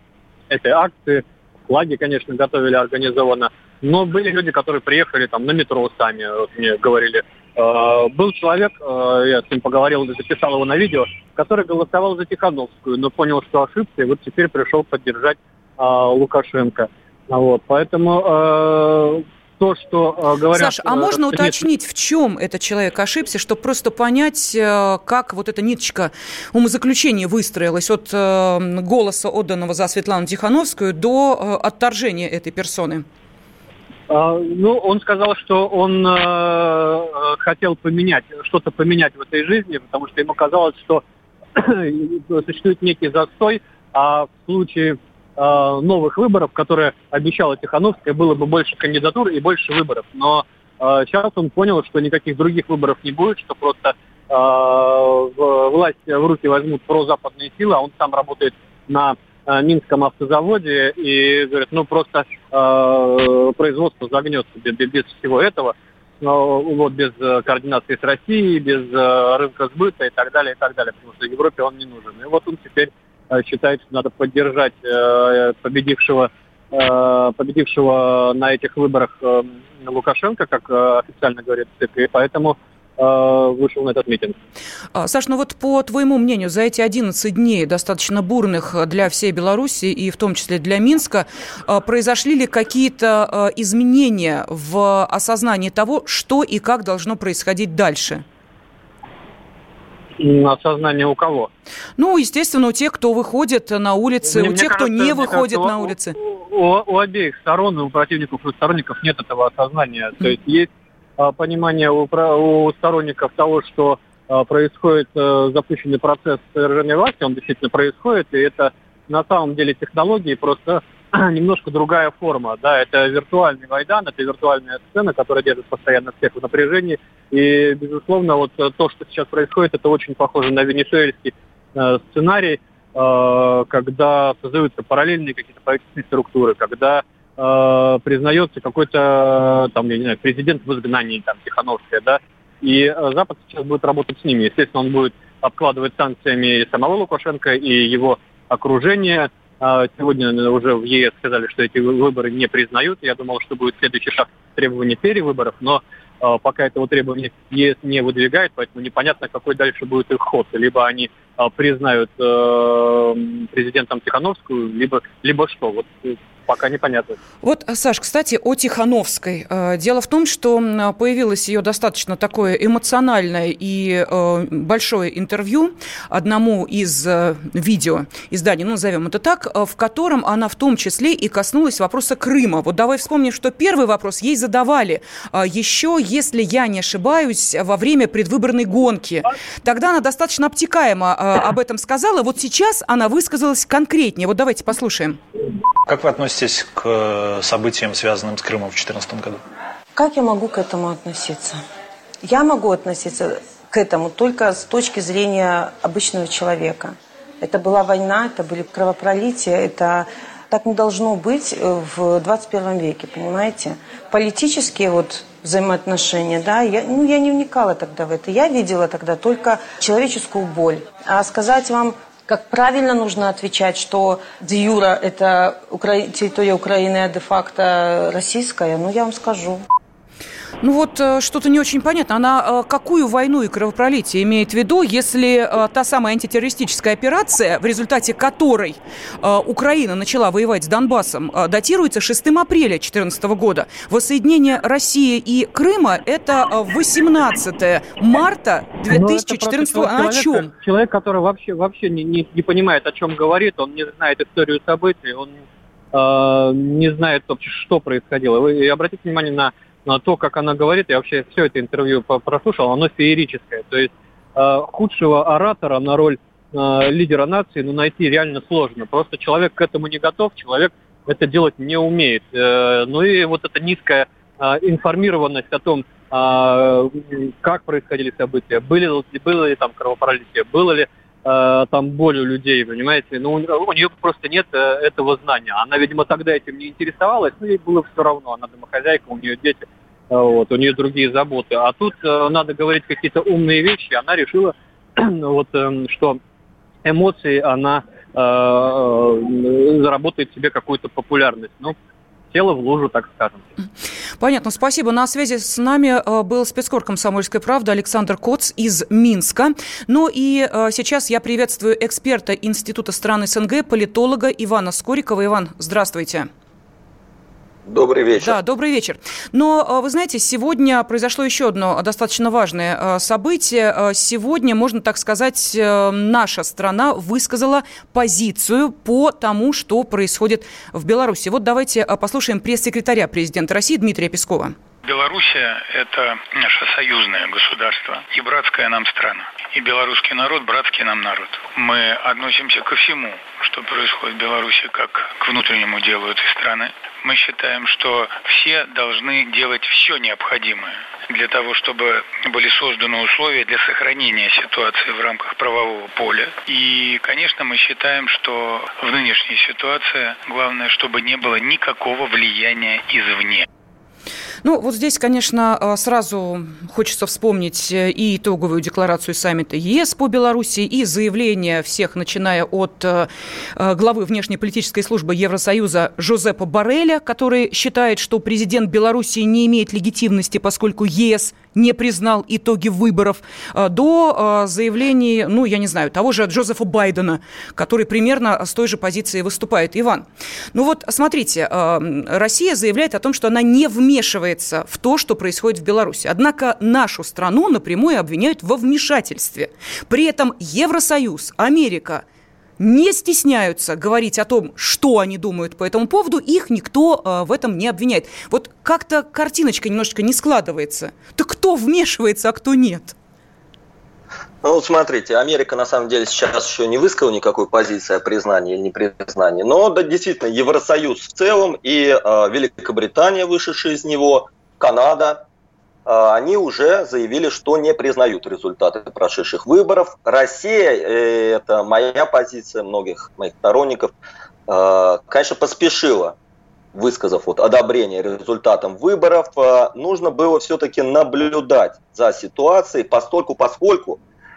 этой акции. Флаги, конечно, готовили организованно. Но были люди, которые приехали там на метро сами, вот мне говорили. Э, был человек, э, я с ним поговорил, записал его на видео, который голосовал за Тихановскую, но понял, что ошибся, и вот теперь пришел поддержать э, Лукашенко. Вот, поэтому э, то, что э, говорят... Саша, а можно уточнить, в чем этот человек ошибся, чтобы просто понять, э, как вот эта ниточка умозаключения выстроилась от э, голоса, отданного за Светлану Тихановскую, до э, отторжения этой персоны? А, ну, он сказал, что он э, хотел поменять, что-то поменять в этой жизни, потому что ему казалось, что существует некий застой, а в случае э, новых выборов, которые обещала Тихановская, было бы больше кандидатур и больше выборов. Но э, сейчас он понял, что никаких других выборов не будет, что просто э, власть в руки возьмут прозападные силы, а он сам работает на Э, Минском автозаводе и говорят, ну просто э, производство загнется без, без всего этого, но, вот без э, координации с Россией, без э, рынка сбыта и так далее, и так далее, потому что Европе он не нужен. И вот он теперь э, считает, что надо поддержать э, победившего э, победившего на этих выборах Лукашенко, как официально говорит ЦК, и поэтому вышел на этот митинг. А, Саш, ну вот по твоему мнению, за эти 11 дней, достаточно бурных для всей Беларуси и в том числе для Минска, э, произошли ли какие-то э, изменения в осознании того, что и как должно происходить дальше? Осознание у кого? Ну, естественно, у тех, кто выходит на улицы, мне, у тех, кажется, кто не выходит кажется, на улицы. У, у, у обеих сторон, у противников и сторонников нет этого осознания. Mm. То есть есть понимание у, у сторонников того, что а, происходит а, запущенный процесс свержения власти, он действительно происходит, и это на самом деле технологии просто немножко другая форма. Да, это виртуальный Майдан, это виртуальная сцена, которая держит постоянно всех в напряжении. И, безусловно, вот то, что сейчас происходит, это очень похоже на венесуэльский э, сценарий, э, когда создаются параллельные какие-то правительственные структуры, когда э, признается какой-то, там, я не знаю, президент в изгнании, там, Тихановская, да, и э, Запад сейчас будет работать с ними. Естественно, он будет обкладывать санкциями самого Лукашенко и его окружение, а, сегодня уже в ЕС сказали, что эти выборы не признают. Я думал, что будет следующий шаг требования перевыборов, но пока этого требования ЕС не выдвигает, поэтому непонятно, какой дальше будет их ход. Либо они признают э, президентом Тихановскую, либо, либо что. Вот пока непонятно. Вот, Саш, кстати, о Тихановской. Э, дело в том, что появилось ее достаточно такое эмоциональное и э, большое интервью одному из э, видео изданий, ну, назовем это так, в котором она в том числе и коснулась вопроса Крыма. Вот давай вспомним, что первый вопрос ей задавали еще, если я не ошибаюсь, во время предвыборной гонки. Тогда она достаточно обтекаемо об этом сказала. Вот сейчас она высказалась конкретнее. Вот давайте послушаем. Как вы относитесь к э, событиям, связанным с Крымом в 2014 году? Как я могу к этому относиться? Я могу относиться к этому только с точки зрения обычного человека. Это была война, это были кровопролития, это так не должно быть э, в 21 веке, понимаете? Политические вот взаимоотношения, да, я, ну, я не вникала тогда в это. Я видела тогда только человеческую боль. А сказать вам, как правильно нужно отвечать, что де юра – это Укра... территория Украины, а де-факто российская? Ну, я вам скажу. Ну вот э, что-то не очень понятно. Она э, какую войну и кровопролитие имеет в виду, если э, та самая антитеррористическая операция, в результате которой Украина начала воевать с Донбассом, датируется 6 апреля 2014 года. Воссоединение России и Крыма – это 18 марта 2014 года. А о чем? Человек, который вообще, вообще не, не, не понимает, о чем говорит, он не знает историю событий, он э, не знает вообще, что происходило. Вы обратите внимание на то, как она говорит, я вообще все это интервью прослушал, оно феерическое. То есть э, худшего оратора на роль э, лидера нации ну, найти реально сложно. Просто человек к этому не готов, человек это делать не умеет. Э, ну и вот эта низкая информированность о том, как происходили события, были, было ли там кровопролитие, было ли э, там боль у людей, понимаете? Ну, у, нее просто нет э, этого знания. Она, видимо, тогда этим не интересовалась, но ей было все равно. Она домохозяйка, у нее дети, э, вот, у нее другие заботы. А тут надо говорить какие-то умные вещи. Она решила, вот, что эмоции она заработает себе какую-то популярность. Ну, села в лужу, так скажем. Понятно, спасибо. На связи с нами э, был спецкор «Комсомольской правды» Александр Коц из Минска. Ну и э, сейчас я приветствую эксперта Института стран СНГ, политолога Ивана Скорикова. Иван, здравствуйте. Добрый вечер. Да, добрый вечер. Но, э, вы знаете, сегодня произошло еще одно достаточно важное э, событие. Э, сегодня, можно так сказать, наша страна высказала позицию по тому, что происходит в Беларуси. Вот давайте послушаем пресс-секретаря президента России Дмитрия Пескова. Белоруссия – это наше союзное государство и братская нам страна. И белорусский народ – братский нам народ. Мы относимся ко всему, что происходит в Беларуси, как к внутреннему делу этой страны. Мы считаем, что все должны делать все необходимое для того, чтобы были созданы условия для сохранения ситуации в рамках правового поля. И, конечно, мы считаем, что в нынешней ситуации главное, чтобы не было никакого влияния извне. Ну, вот здесь, конечно, э, сразу хочется вспомнить э, и итоговую декларацию саммита ЕС по Беларуси, и заявление всех, начиная от э, главы внешнеполитической службы Евросоюза Жозепа Барреля, который считает, что президент Беларуси не имеет легитимности, поскольку ЕС не признал итоги выборов, до заявлений, ну, я не знаю, того же Джозефа Байдена, который примерно с той же позиции выступает. Иван, ну вот смотрите, Россия заявляет о том, что она не вмешивается в то, что происходит в Беларуси. Однако нашу страну напрямую обвиняют во вмешательстве. При этом Евросоюз, Америка не стесняются говорить о том, что они думают по этому поводу, их никто э, в этом не обвиняет. Вот как-то картиночка немножечко не складывается. Так кто вмешивается, а кто нет? Ну, смотрите, Америка на самом деле сейчас еще не высказала никакой позиции о признании или непризнании, но да, действительно Евросоюз в целом и э, Великобритания, вышедшая из него, Канада, они уже заявили, что не признают результаты прошедших выборов. Россия, э, это моя позиция, многих моих сторонников, э, конечно, поспешила высказав вот одобрение результатам выборов, э, нужно было все-таки наблюдать за ситуацией, постольку поскольку